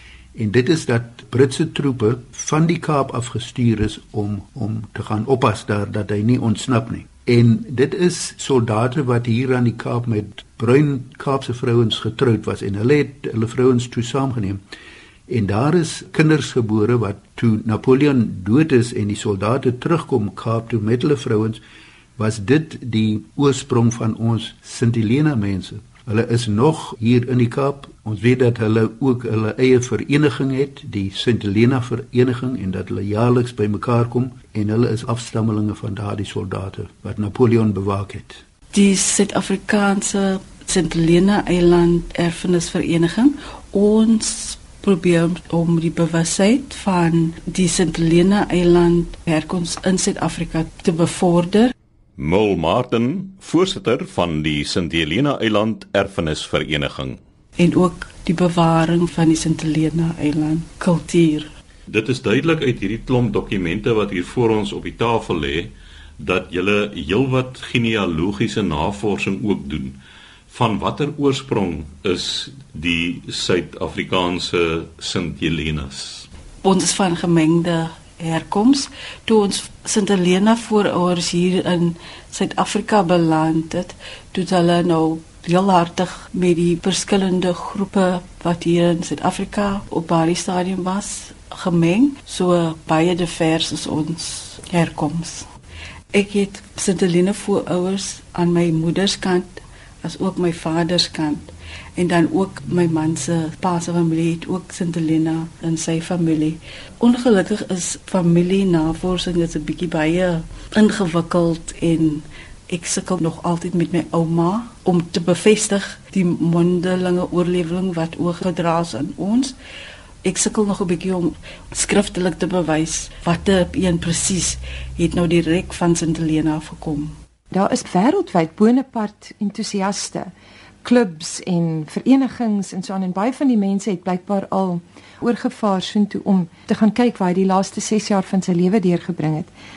En dit is dat Britse troepe van die Kaap afgestuur is om om te gaan oppas daar dat hy nie ontsnap nie. En dit is soldate wat hier aan die Kaap met bruin Kaapse vrouens getroud was en hulle het hulle vrouens toe saamgeneem. En daar is kinders gebore wat toe Napoleon dood is en die soldate terugkom Kaap toe met hulle vrouens was dit die oorsprong van ons Sint Helena mense. Hulle is nog hier in die Kaap. Ons weet dat hulle ook hulle eie vereniging het, die Sint Helena vereniging en dat hulle jaarliks bymekaar kom en hulle is afstammelinge van daardie soldate wat Napoleon bewaak het. Die Suid-Afrikaanse Sint Helena Eiland Erfenisvereniging ons probeer om die bewustheid van die Sint Helena Eiland herkoms in Suid-Afrika te bevorder. Mul Martin, voorsitter van die Sint Helena Eiland Erfenisvereniging en ook die bewaring van die Sint Helena Eiland kultuur. Dit is duidelik uit hierdie klomp dokumente wat hier voor ons op die tafel lê dat jy heelwat genealogiese navorsing ook doen. Van watter oorsprong is die Suid-Afrikaanse Sint Helenas? Ons is van gemengde herkoms. Toe ons Sint Helena voorouders hier in Suid-Afrika beland het, toe hulle nou heel hartig met die verskillende groepe wat hier in Suid-Afrika op baie stadium was gemeng, so baie divers is ons herkoms. Ek het Sinteline voorouers aan my moederskant as ook my vaderskant en dan ook my man se pa se familie het ook Sinteline in sy familie. Ongelukkig is familienavorsing net 'n bietjie baie ingewikkeld en ek sukkel nog altyd met my ouma om te bevestig die mondelinge oorlewing wat oorgedra is aan ons ek sukkel nog 'n bietjie om skriftelik te bewys watter een presies het nou direk van Sint Helena gekom. Daar is wêreldwyd bonepart entoesiaste, klubs en verenigings en so aan en baie van die mense het blykbaar al oorgevaar soontoe om te gaan kyk waar hy die laaste 6 jaar van sy lewe deurgebring het.